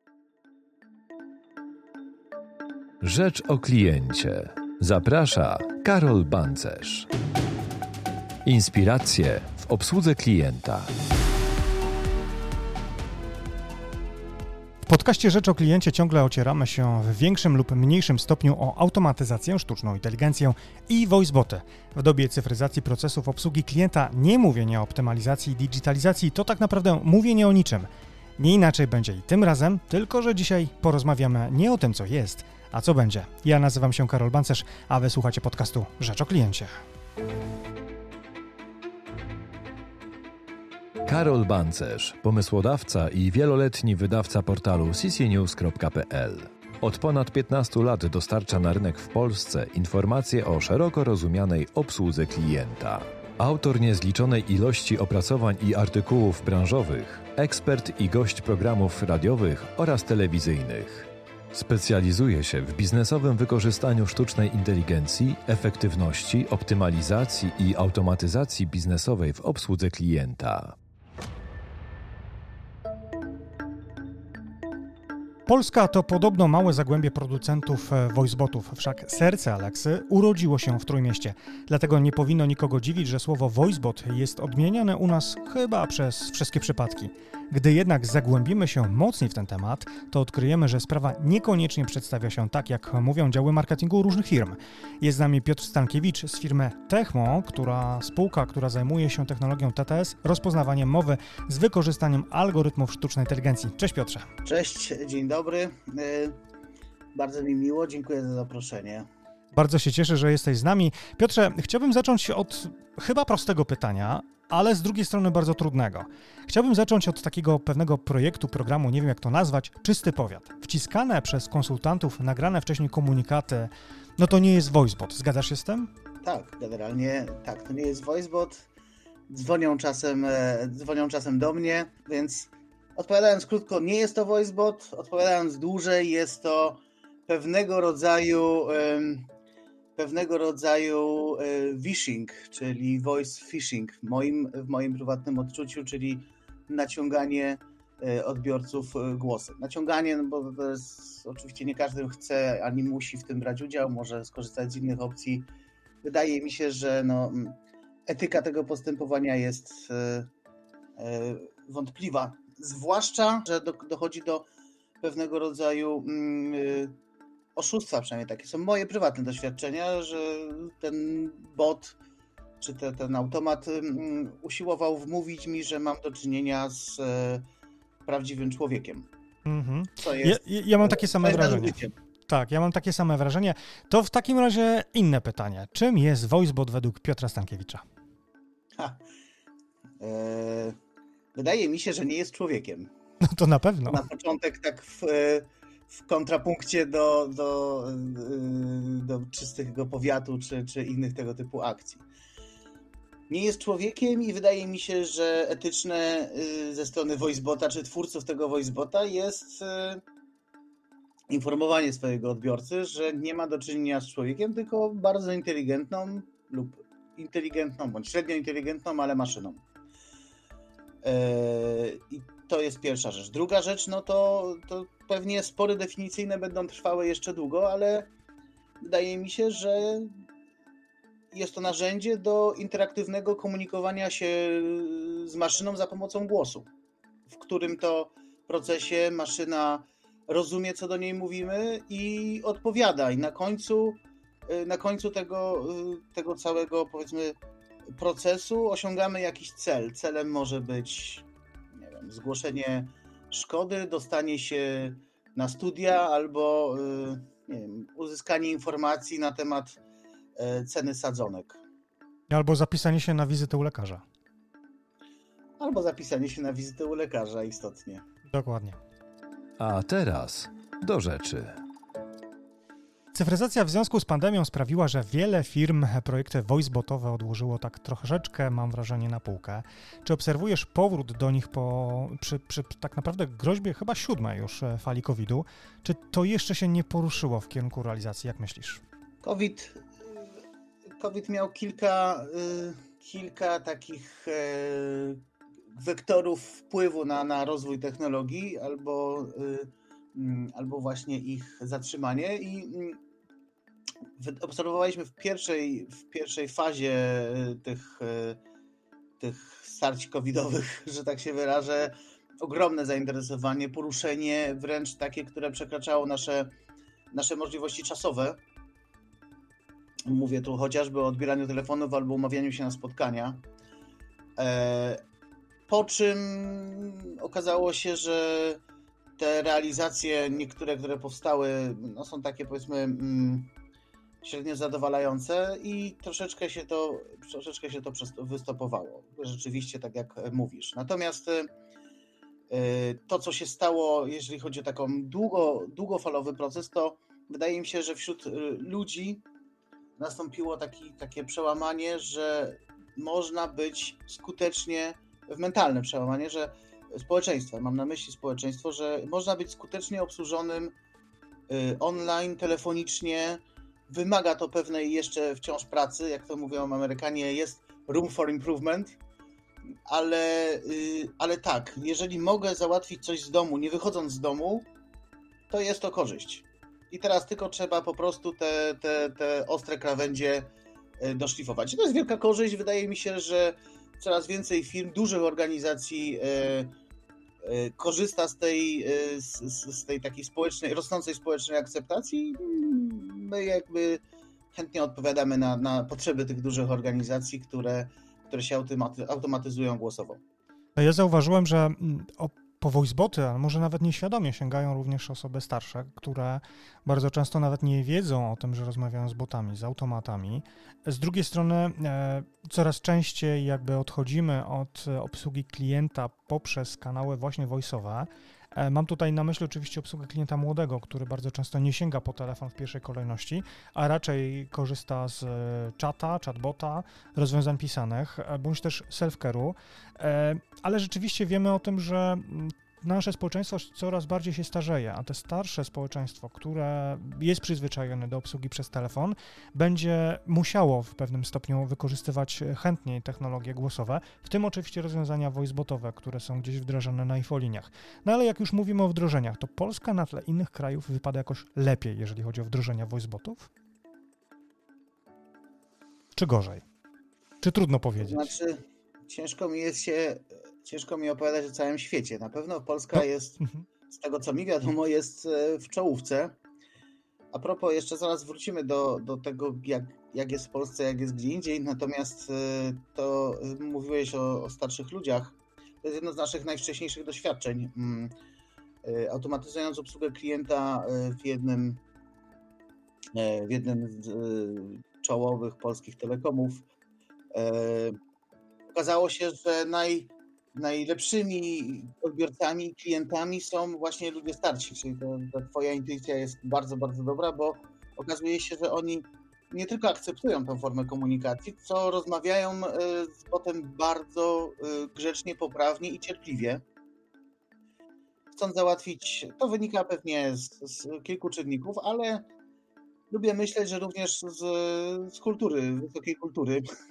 Rzecz o kliencie. Zaprasza Karol Bancerz. Inspiracje w obsłudze klienta. Podcaście Rzecz o kliencie ciągle ocieramy się w większym lub mniejszym stopniu o automatyzację, sztuczną inteligencję i voiceboty. W dobie cyfryzacji procesów obsługi klienta nie mówienie o optymalizacji i digitalizacji to tak naprawdę mówienie o niczym. Nie inaczej będzie i tym razem, tylko że dzisiaj porozmawiamy nie o tym, co jest, a co będzie. Ja nazywam się Karol Bancerz, a wysłuchacie podcastu Rzecz o kliencie. Karol Bancerz, pomysłodawca i wieloletni wydawca portalu ccnews.pl. Od ponad 15 lat dostarcza na rynek w Polsce informacje o szeroko rozumianej obsłudze klienta. Autor niezliczonej ilości opracowań i artykułów branżowych, ekspert i gość programów radiowych oraz telewizyjnych. Specjalizuje się w biznesowym wykorzystaniu sztucznej inteligencji, efektywności, optymalizacji i automatyzacji biznesowej w obsłudze klienta. Polska to podobno małe zagłębie producentów e, voicebotów, wszak serce Aleksy urodziło się w Trójmieście. Dlatego nie powinno nikogo dziwić, że słowo voicebot jest odmieniane u nas chyba przez wszystkie przypadki. Gdy jednak zagłębimy się mocniej w ten temat, to odkryjemy, że sprawa niekoniecznie przedstawia się tak, jak mówią działy marketingu różnych firm. Jest z nami Piotr Stankiewicz z firmy Techmo, która spółka, która zajmuje się technologią TTS, rozpoznawaniem mowy z wykorzystaniem algorytmów sztucznej inteligencji. Cześć Piotrze. Cześć, dzień dobry. Y, bardzo mi miło, dziękuję za zaproszenie. Bardzo się cieszę, że jesteś z nami. Piotrze, chciałbym zacząć od chyba prostego pytania, ale z drugiej strony bardzo trudnego. Chciałbym zacząć od takiego pewnego projektu, programu, nie wiem jak to nazwać, Czysty Powiat. Wciskane przez konsultantów, nagrane wcześniej komunikaty, no to nie jest voicebot. Zgadzasz się z tym? Tak, generalnie tak, to nie jest voicebot. Dzwonią czasem, e, dzwonią czasem do mnie, więc odpowiadając krótko, nie jest to voicebot. Odpowiadając dłużej, jest to pewnego rodzaju pewnego rodzaju phishing, czyli voice phishing w moim, w moim prywatnym odczuciu, czyli naciąganie e, odbiorców e, głosem. Naciąganie, no bo to jest, oczywiście nie każdy chce ani musi w tym brać udział, może skorzystać z innych opcji. Wydaje mi się, że no, etyka tego postępowania jest e, wątpliwa, zwłaszcza, że do, dochodzi do pewnego rodzaju oszustwa, przynajmniej takie są moje prywatne doświadczenia, że ten bot czy te, ten automat um, usiłował wmówić mi, że mam do czynienia z e, prawdziwym człowiekiem. Mhm. Co jest, ja, ja mam takie same wrażenie. Tak, ja mam takie same wrażenie. To w takim razie inne pytanie. Czym jest VoiceBot według Piotra Stankiewicza? Ha. E, wydaje mi się, że nie jest człowiekiem. No to na pewno. Na początek tak w, w kontrapunkcie do, do, y, do czystego powiatu czy, czy innych tego typu akcji. Nie jest człowiekiem i wydaje mi się, że etyczne y, ze strony voicebota czy twórców tego voicebota jest y, informowanie swojego odbiorcy, że nie ma do czynienia z człowiekiem, tylko bardzo inteligentną lub inteligentną, bądź średnio inteligentną, ale maszyną. I to jest pierwsza rzecz. Druga rzecz, no to, to pewnie spory definicyjne będą trwały jeszcze długo, ale wydaje mi się, że jest to narzędzie do interaktywnego komunikowania się z maszyną za pomocą głosu, w którym to procesie maszyna rozumie, co do niej mówimy i odpowiada. I na końcu, na końcu tego, tego całego, powiedzmy, procesu osiągamy jakiś cel. Celem może być nie wiem, zgłoszenie szkody, dostanie się na studia albo y, nie wiem, uzyskanie informacji na temat e, ceny sadzonek. Albo zapisanie się na wizytę u lekarza. Albo zapisanie się na wizytę u lekarza, istotnie. Dokładnie. A teraz do rzeczy. Cyfryzacja w związku z pandemią sprawiła, że wiele firm projekty voicebotowe odłożyło tak troszeczkę, mam wrażenie, na półkę. Czy obserwujesz powrót do nich po, przy, przy tak naprawdę groźbie chyba siódmej już e, fali COVID-u? Czy to jeszcze się nie poruszyło w kierunku realizacji? Jak myślisz? COVID, COVID miał kilka, y, kilka takich e, wektorów wpływu na, na rozwój technologii albo, mm, albo właśnie ich zatrzymanie i mm, obserwowaliśmy w pierwszej, w pierwszej fazie tych, tych starć covidowych, że tak się wyrażę, ogromne zainteresowanie, poruszenie wręcz takie, które przekraczało nasze, nasze możliwości czasowe. Mówię tu chociażby o odbieraniu telefonów albo umawianiu się na spotkania. E, po czym okazało się, że te realizacje, niektóre, które powstały, no są takie powiedzmy mm, średnio zadowalające i troszeczkę się to, troszeczkę się to wystopowało. Rzeczywiście, tak jak mówisz. Natomiast e, to, co się stało, jeżeli chodzi o taką długo, długofalowy proces, to wydaje mi się, że wśród e, ludzi nastąpiło taki, takie przełamanie, że można być skutecznie, w mentalne przełamanie, że społeczeństwa, mam na myśli społeczeństwo, że można być skutecznie obsłużonym y, online, telefonicznie. Wymaga to pewnej jeszcze wciąż pracy, jak to mówią Amerykanie, jest room for improvement, ale, y, ale tak, jeżeli mogę załatwić coś z domu, nie wychodząc z domu, to jest to korzyść. I teraz tylko trzeba po prostu te, te, te ostre krawędzie e, doszlifować. To jest wielka korzyść. Wydaje mi się, że coraz więcej firm, dużych organizacji e, korzysta z tej, z, z tej takiej społecznej, rosnącej społecznej akceptacji. My jakby chętnie odpowiadamy na, na potrzeby tych dużych organizacji, które, które się automatyzują głosowo. Ja zauważyłem, że mm, po voiceboty, ale może nawet nieświadomie sięgają również osoby starsze, które bardzo często nawet nie wiedzą o tym, że rozmawiają z botami, z automatami. Z drugiej strony e, coraz częściej jakby odchodzimy od obsługi klienta poprzez kanały właśnie voiceowe, mam tutaj na myśli oczywiście obsługę klienta młodego, który bardzo często nie sięga po telefon w pierwszej kolejności, a raczej korzysta z e, czata, chatbota, rozwiązań pisanych, e, bądź też self-care'u, ale rzeczywiście wiemy o tym, że mm, nasze społeczeństwo coraz bardziej się starzeje, a te starsze społeczeństwo, które jest przyzwyczajone do obsługi przez telefon, będzie musiało w pewnym stopniu wykorzystywać chętniej technologie głosowe, w tym oczywiście rozwiązania voicebotowe, które są gdzieś wdrażane na infoliniach. No ale jak już mówimy o wdrożeniach, to Polska na tle innych krajów wypada jakoś lepiej, jeżeli chodzi o wdrożenia voicebotów? Czy gorzej? Czy trudno powiedzieć? Znaczy, ciężko mi jest się ciężko mi opowiadać o całym świecie. Na pewno Polska no. jest, mhm. z tego co mi wiadomo, jest e, w czołówce. A propos, jeszcze zaraz wrócimy do, do tego, jak, jak jest w Polsce, jak jest gdzie indziej. Natomiast e, to e, mówiłeś o, o starszych ludziach. To jest jedno z naszych najwcześniejszych doświadczeń. Mm, automatyzując obsługę klienta w jednym, w jednym z czołowych polskich telekomów, okazało się, że naj, najlepszymi odbiorcami, klientami są właśnie ludzie starsi, czyli to, to Twoja intuicja jest bardzo, bardzo dobra, bo okazuje się, że oni nie tylko akceptują tę formę komunikacji, co rozmawiają e, z potem bardzo e, grzecznie, poprawnie i cierpliwie. Chcąc załatwić, to wynika pewnie z, z kilku czynników, ale lubię myśleć, że również z, z kultury, wysokiej kultury,